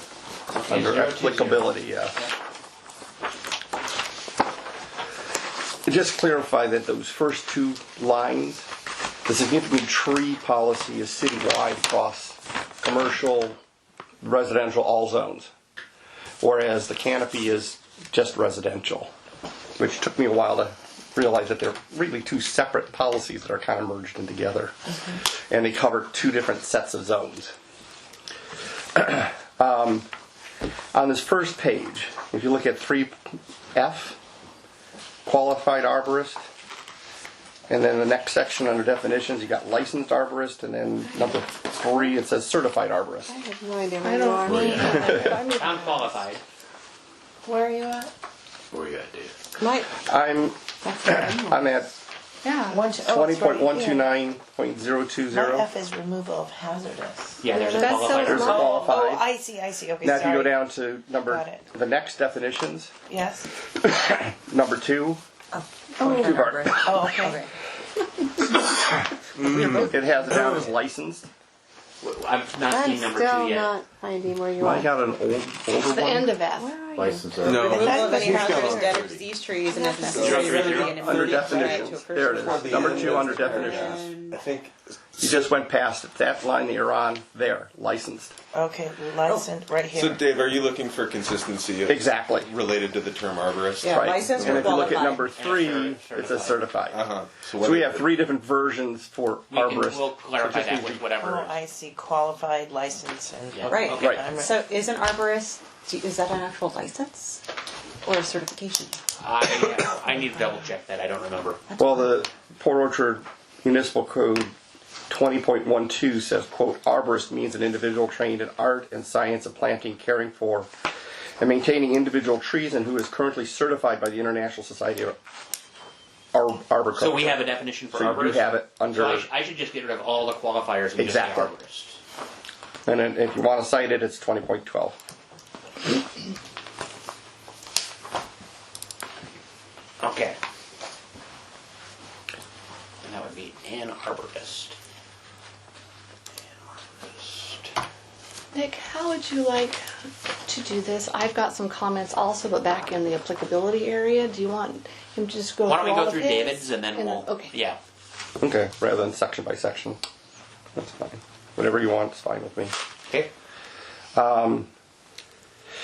Okay, zero two under zero. applicability, yeah. To Just clarify that those first two lines, the significant tree policy is citywide across commercial, residential, all zones. Whereas the canopy is just residential, which took me a while to realize that they're really two separate policies that are kind of merged in together. Mm-hmm. And they cover two different sets of zones. Um, on this first page, if you look at 3F, qualified arborist, and then the next section under definitions, you got licensed arborist, and then number three, it says certified arborist. I have no idea I where you don't are. Sound qualified. Where are you at? Where you at, Dave? My, I'm, I'm at Yeah, One. two- oh, it's right here. 20.129.020. My F is removal of hazardous. Yeah, there's a That's so qualified. There's a Oh, qualified. Oh, I see. I see. Okay. Now if you sorry. go down to number, Got it. the next definitions, Yes. number two, oh, Two bar. Oh, okay. it has it down as licensed. I've not I'm seen number two still yet. not finding where you I are. got an old, older the end one. of F. License No. That's That's many what he's hazardous got. dead disease trees and if Zero, necessary, zero, really zero. an Under immediate threat to a definitions, there it person's is, number two under definitions. And I think You just went past it. That line that you're on there, licensed. Okay. Licensed right here. so. Dave, are you looking for consistency of Exactly. related to the term arborist? Yeah. Right. licensed and or if you look at qualified. number And three, it's cer- it says certified. Uh-huh. So we have three different versions for We can, arborist. we'll clarify So just that need with to- whatever. Oh, I see. Qualified, licensed, and Yeah. okay, Right. Right. I'm- So is an arborist, do- is that an actual license or a certification? I, I need to double check that. I don't remember. Well, the Port Orchard Municipal Code 20.12 says, quote, arborist means an individual trained in art and science of planting, caring for, and maintaining individual trees and who is currently certified by the International Society of Ar- Arboriculture. So we have a definition for So you arborist. have it under- So I, sh- I should just get rid of all the qualifiers and Exactly. just say And then if you want to cite it, it's 20.12. arborist. Okay. And that would be an arborist. An arborist. Nick, how would you like to do this? I've got some comments also, but back in the applicability area, do you want him to just go Why don't we through all go of through his? David's and then we'll. Okay. Yeah. Okay, rather than section by section. That's fine. Whatever you want is fine with me. Okay.